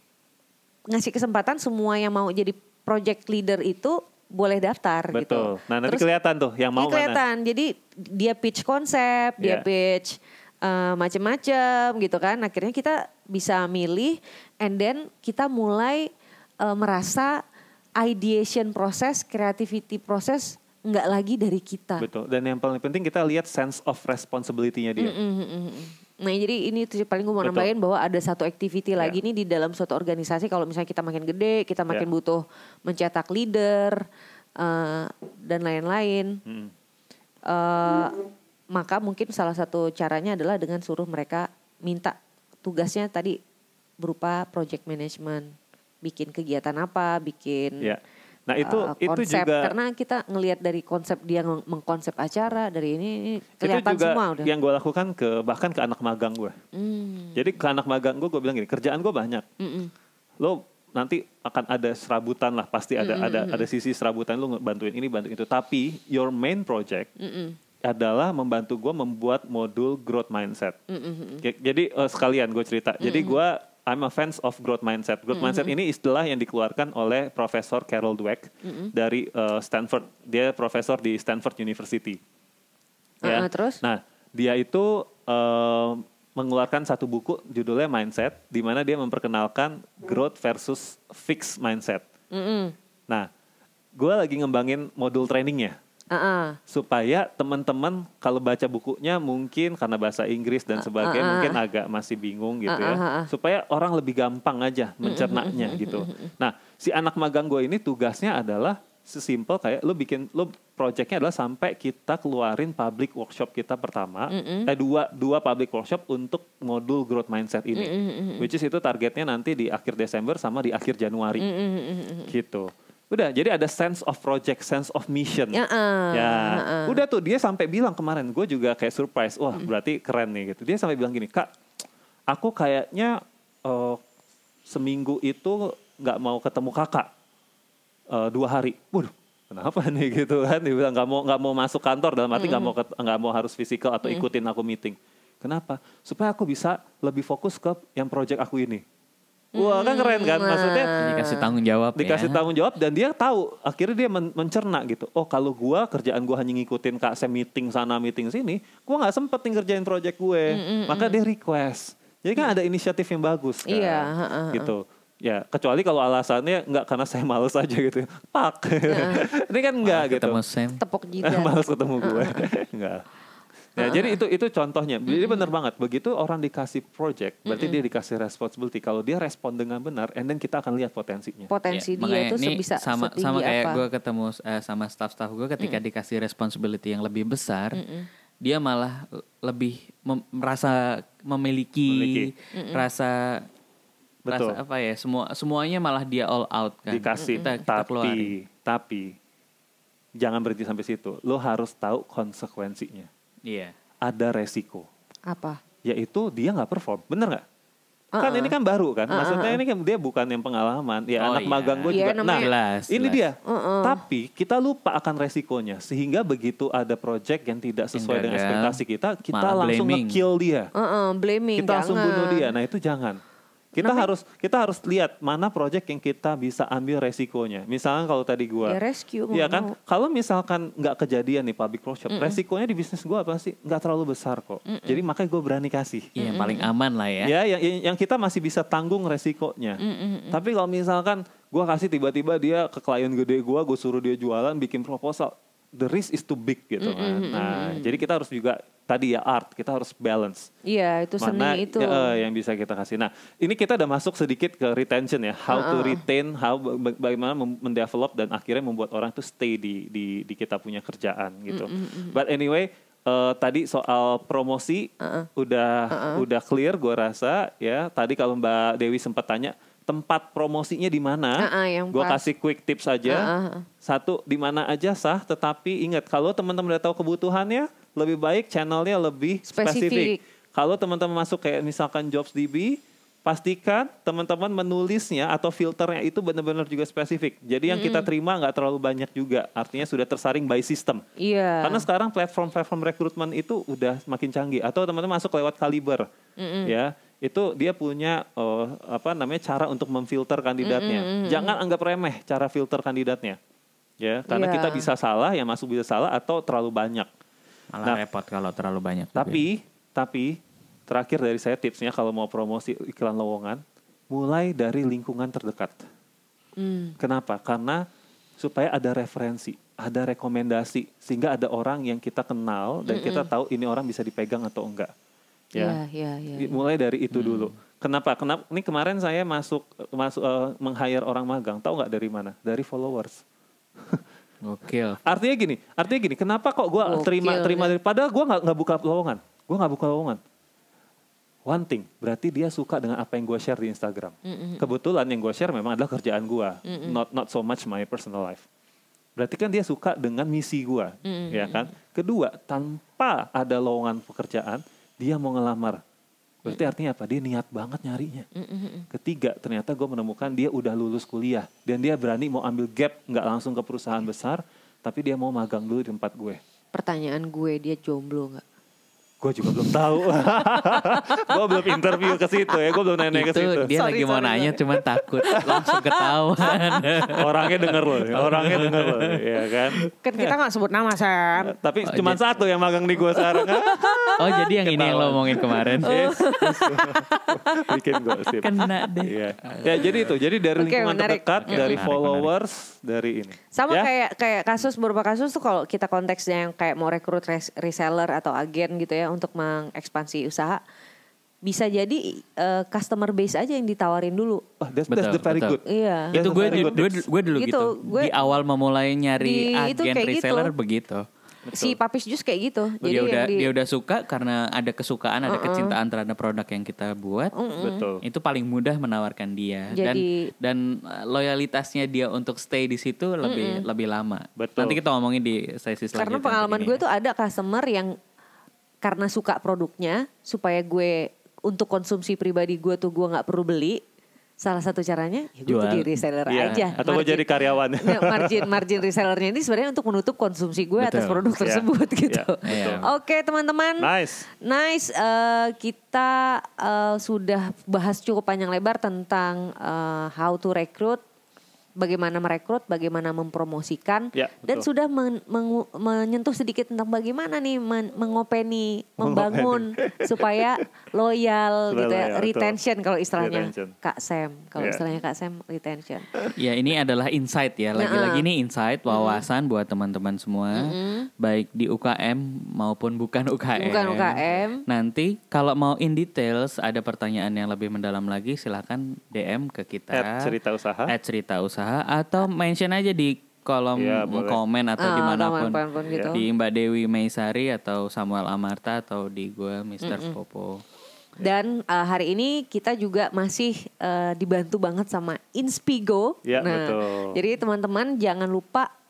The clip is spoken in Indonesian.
ngasih kesempatan semua yang mau jadi project leader itu boleh daftar gitu. Betul. Nah nanti Terus- kelihatan tuh yang mau kelihatan. Jadi dia pitch konsep, dia Iya. pitch eh, macem-macem gitu kan. Akhirnya kita bisa milih and then kita mulai eh, merasa ideation proses, creativity proses nggak lagi dari kita. Betul. Dan yang paling penting kita lihat sense of responsibility-nya dia. Mm, mm, mm, mm. Nah jadi ini tuh paling gue mau Betul. nambahin bahwa ada satu activity Ya. lagi nih di dalam suatu organisasi kalau misalnya kita makin gede kita makin Ya. butuh mencetak leader eh, dan lain-lain Mm. eh, maka mungkin salah satu caranya adalah dengan suruh mereka minta tugasnya tadi berupa project management bikin kegiatan apa bikin Ya. Nah itu itu konsep juga karena kita ngelihat dari konsep dia meng- mengkonsep acara dari ini, ini itu kelihatan juga semua udah yang gue lakukan ke bahkan ke anak magang gue. Hmm. Jadi ke anak magang gue gue bilang gini kerjaan gue banyak. Mm-mm. Lo nanti akan ada serabutan lah pasti ada ada ada sisi serabutan lo bantuin ini bantuin itu. Tapi your main project Mm-mm. adalah membantu gue membuat modul growth mindset. Mm-mm. Jadi eh, sekalian gue cerita. Jadi gue I'm a fans of growth mindset. Growth mindset ini istilah yang dikeluarkan oleh Profesor Carol Dweck dari eh, Stanford. Dia profesor di Stanford University. Ya. Uh-uh, terus? Nah, dia itu eh, mengeluarkan satu buku judulnya Mindset, di mana dia memperkenalkan growth versus fixed mindset. Mm-mm. Nah, gue lagi ngembangin modul trainingnya Uh-uh. supaya teman-teman kalau baca bukunya mungkin karena bahasa Inggris dan sebagainya ah, ah. mungkin agak masih bingung gitu Ah, ya supaya orang lebih gampang aja mencernanya gitu. Nah si anak magang gue ini tugasnya adalah sesimpel kayak lu bikin lu projectnya adalah sampai kita keluarin public workshop kita pertama eh dua dua public workshop untuk modul growth mindset ini which is itu targetnya nanti di akhir Desember sama di akhir Januari gitu. Udah, jadi ada sense of project, sense of mission. Ya, uh, Ya, uh-uh. udah tuh dia sampai bilang kemarin, gue juga kayak surprise, wah berarti keren nih gitu. Dia sampai bilang gini, kak, aku kayaknya eh, seminggu itu nggak mau ketemu kakak Eh, dua hari. Waduh, kenapa nih gitu kan? Dia bilang nggak mau nggak mau masuk kantor dalam arti nggak mau ket- nggak mau harus fisikal atau ikutin aku meeting. Kenapa? Supaya aku bisa lebih fokus ke yang project aku ini. Wah kan keren kan? Maksudnya Dikasih tanggung jawab dikasih ya. tanggung jawab dan dia tahu akhirnya dia men- mencerna gitu. Oh kalau gua kerjaan gua hanya ngikutin kak saya meeting sana meeting sini gua nggak sempet nih ngerjain project gue. Maka dia request. Jadi kan ada inisiatif yang bagus kan? Iya, gitu. Ya kecuali kalau alasannya nggak karena saya males aja gitu. Pak. Ini kan enggak gitu Ketemu Sam. Tepuk jidat. males ketemu gue. Enggak Ya, jadi itu itu contohnya. Jadi benar banget. Begitu orang dikasih project, berarti dia dikasih responsibility. Kalau dia respon dengan benar, and then kita akan lihat potensinya. Potensi Ya, dia makanya ini sebisa sama sama kayak gue ketemu eh, sama staff-staff gue ketika dikasih responsibility yang lebih besar, dia malah lebih mem- merasa memiliki, Memiliki. rasa Betul. rasa apa ya semua semuanya malah dia all out kan. dikasih kita, kita keluarin. tapi tapi jangan berhenti sampai situ lo harus tahu konsekuensinya Iya. ada resiko Apa? yaitu dia nggak perform bener nggak kan Uh-uh. ini kan baru kan maksudnya ini kan dia bukan yang pengalaman ya Oh anak iya. magang gue Iya, juga nah Jelas, ini jelas. dia Uh-uh. tapi kita lupa akan resikonya sehingga begitu ada project yang tidak sesuai dengan gagal, ekspektasi kita kita malah langsung blaming. nge-kill dia Uh-uh, blaming kita langsung jangan. bunuh dia. Nah itu jangan. Kita harus kita harus lihat mana project yang kita bisa ambil resikonya. Misalnya kalau tadi gua, Ya, rescue, Iya kan? mau. Kalau misalkan nggak kejadian nih public workshop, resikonya di bisnis gua apa sih? Nggak terlalu besar kok. Jadi makanya gue berani kasih. Iya, yang paling aman lah ya. Ya, yang, yang yang kita masih bisa tanggung resikonya. Tapi kalau misalkan gua kasih tiba-tiba dia ke klien gede gua, gue suruh dia jualan, bikin proposal, the risk is too big gitu kan. Nah, jadi kita harus juga tadi ya art, kita harus balance Iya itu mana seni itu. ya, eh, yang bisa kita kasih. Nah, ini kita udah masuk sedikit ke retention ya, how to retain, how ba- bagaimana mendevelop dan akhirnya membuat orang tuh stay di di di kita punya kerjaan gitu. But anyway, eh, tadi soal promosi udah udah clear gue rasa ya. Tadi kalau Mbak Dewi sempat tanya tempat promosinya di mana, Uh-uh, yang gue pas. kasih quick tips aja. Uh-uh. Satu di mana aja sah, tetapi ingat kalau teman-teman udah tahu kebutuhannya, lebih baik channelnya lebih Spesifik. spesifik. Kalau teman-teman masuk kayak misalkan JobsDB, pastikan teman-teman menulisnya atau filternya itu benar-benar juga spesifik. Jadi yang kita terima nggak terlalu banyak juga, artinya sudah tersaring by system. Iya. Karena sekarang platform-platform rekrutmen itu udah semakin canggih. Atau teman-teman masuk lewat Kaliber, ya itu dia punya oh, apa namanya cara untuk memfilter kandidatnya. Jangan anggap remeh cara filter kandidatnya. ya karena Iya. kita bisa salah yang masuk bisa salah atau terlalu banyak Malah Nah, repot kalau terlalu banyak. juga. tapi tapi terakhir dari saya tipsnya kalau mau promosi iklan lowongan mulai dari lingkungan terdekat Hmm. kenapa karena supaya ada referensi ada rekomendasi sehingga ada orang yang kita kenal dan kita tahu ini orang bisa dipegang atau enggak Iya, ya iya, iya. I- mulai dari itu dulu. Kenapa? Kenapa? Ini kemarin saya masuk masuk eh, meng-hire orang magang. Tahu nggak dari mana? Dari followers. Gokil. Artinya gini, artinya gini. Kenapa kok gue terima terima nih. dari? Padahal gue nggak nggak buka lowongan. Gue nggak buka lowongan. One thing, berarti dia suka dengan apa yang gue share di Instagram. Kebetulan yang gue share memang adalah kerjaan gue, not not so much my personal life. Berarti kan dia suka dengan misi gue, ya kan? Kedua, tanpa ada lowongan pekerjaan, dia mau ngelamar. Berarti artinya apa? Dia niat banget nyarinya. Ketiga, ternyata gue menemukan dia udah lulus kuliah dan dia berani mau ambil gap, nggak langsung ke perusahaan besar, tapi dia mau magang dulu di tempat gue. Pertanyaan gue dia jomblo nggak? Gue juga belum tahu. gue belum interview ke situ ya, gue belum nanya ke itu situ. dia Sorry, lagi mau sorry, nanya sorry. cuman takut langsung ketahuan. Orangnya denger loh, orangnya denger loh, ya kan. Kan kita nggak sebut nama Sam. Tapi Oh, cuma satu yang magang di gue sekarang. oh jadi yang ini yang lo omongin kemarin. Yes. Bikin gosip. Kena deh. Iya. Ya jadi itu, jadi dari Oke, lingkungan menarik. terdekat, Oke, dari menarik, followers, dari ini. Sama Ya? kayak kayak kasus beberapa kasus tuh kalau kita konteksnya yang kayak mau rekrut res- reseller atau agen gitu ya untuk mengekspansi usaha bisa jadi eh, customer base aja yang ditawarin dulu. Oh, that's, that's Betul, the very betul. good. Iya. That's itu gue gue gue dulu Gitu, gitu. gue- di awal memulai nyari Di- itu agen kayak gitu. reseller begitu. Si Papis Jus kayak gitu. Jadi dia udah di- dia udah suka karena ada kesukaan, ada kecintaan terhadap produk yang kita buat. Betul. Itu paling mudah menawarkan dia Jadi- dan dan uh, loyalitasnya dia untuk stay di situ lebih lebih lama. Betul. Nanti kita ngomongin di sesi selanjutnya. Karena pengalaman gue tuh ada customer yang karena suka produknya supaya gue untuk konsumsi pribadi gue tuh gue nggak perlu beli. Salah satu caranya ya gue tuh Jual. di reseller Iya, aja. atau gue Margin- jadi karyawan. Nah, margin margin resellernya ini sebenarnya untuk menutup konsumsi gue atas produk Iya, tersebut gitu. iya, betul. Oke teman-teman. Nice. Nice, eh, kita eh, sudah bahas cukup panjang lebar tentang eh, how to recruit, bagaimana merekrut, bagaimana mempromosikan, Ya, dan sudah men- mengu- menyentuh sedikit tentang bagaimana nih men- mengopeni, membangun supaya loyal gitu ya, retention kalau istilahnya Retention. Kak Sam, kalau Ya. istilahnya Kak Sam retention. Ya ini adalah insight ya. Lagi-lagi ini insight wawasan buat teman-teman semua, baik di UKM maupun bukan UKM. Bukan UKM. Nanti kalau mau in details ada pertanyaan yang lebih mendalam lagi, silahkan DM ke kita. At cerita usaha. At cerita usaha atau mention aja di kolom boleh. komen atau Ah, di mana pun kapan pun gitu. di Mbak Dewi Meisari atau Samuel Amarta atau di gue Mr. Popo. Dan eh, hari ini kita juga masih eh, dibantu banget sama Inspigo. Ya, nah, betul. jadi teman-teman jangan lupa